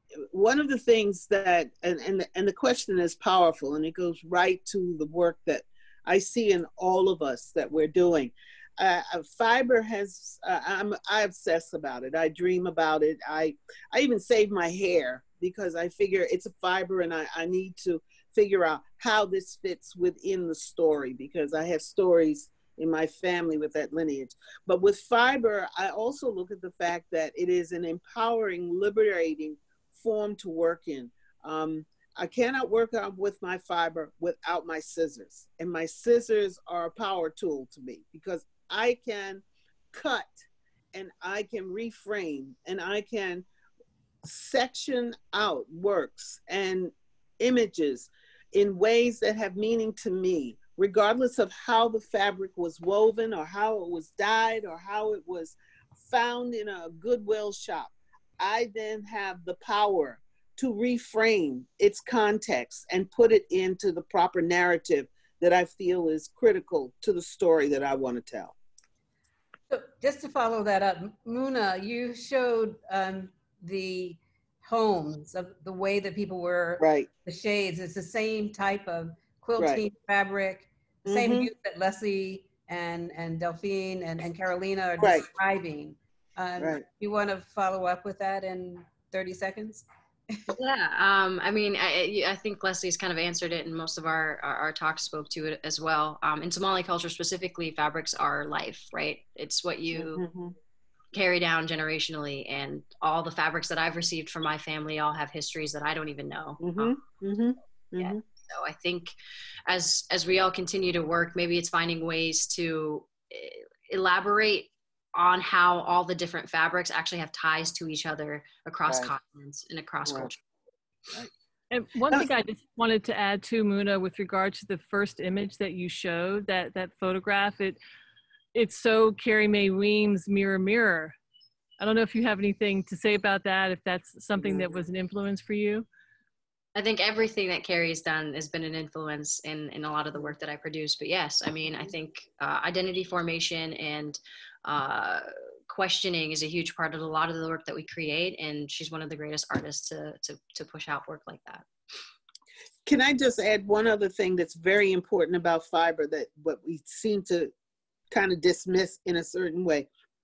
One of the things that, and, and, and the question is powerful and it goes right to the work that I see in all of us that we're doing. Uh, uh fiber has, uh, I'm, I obsess about it. I dream about it. I, I even save my hair because I figure it's a fiber and I, I need to figure out how this fits within the story because I have stories in my family with that lineage. But with fiber, I also look at the fact that it is an empowering, liberating form to work in. Um, I cannot work on with my fiber without my scissors. And my scissors are a power tool to me because I can cut and I can reframe and I can section out works and images in ways that have meaning to me regardless of how the fabric was woven or how it was dyed or how it was found in a Goodwill shop, I then have the power to reframe its context and put it into the proper narrative that I feel is critical to the story that I want to tell. So just to follow that up, Muna, you showed um, the homes of the way that people were right the shades it's the same type of quilting Right. fabric same Mhm. use that leslie and and delphine and, and carolina are Right. describing um, Right. you want to follow up with that in 30 seconds yeah um, i mean I, I think leslie's kind of answered it and most of our, our, our talks spoke to it as well um, in somali culture specifically fabrics are life right it's what you Mhm. carry down generationally and all the fabrics that i've received from my family all have histories that i don't even know Mhm. Mhm. Yeah. So i think as as we all continue to work maybe it's finding ways to eh, elaborate on how all the different fabrics actually have ties to each other across Right. continents and across Right. culture And one thing I just wanted to add to Muna with regard to the first image that you showed, that that photograph, it it's so Carrie Mae Weems mirror mirror. I don't know if you have anything to say about that, if that's something that was an influence for you. I think everything that Carrie's done has been an influence in, in a lot of the work that I produce. But yes, I mean, I think uh, identity formation and uh, questioning is a huge part of a lot of the work that we create. And she's one of the greatest artists to, to, to push out work like that. Can I just add one other thing that's very important about fiber that what we seem to kind of dismiss in a certain way?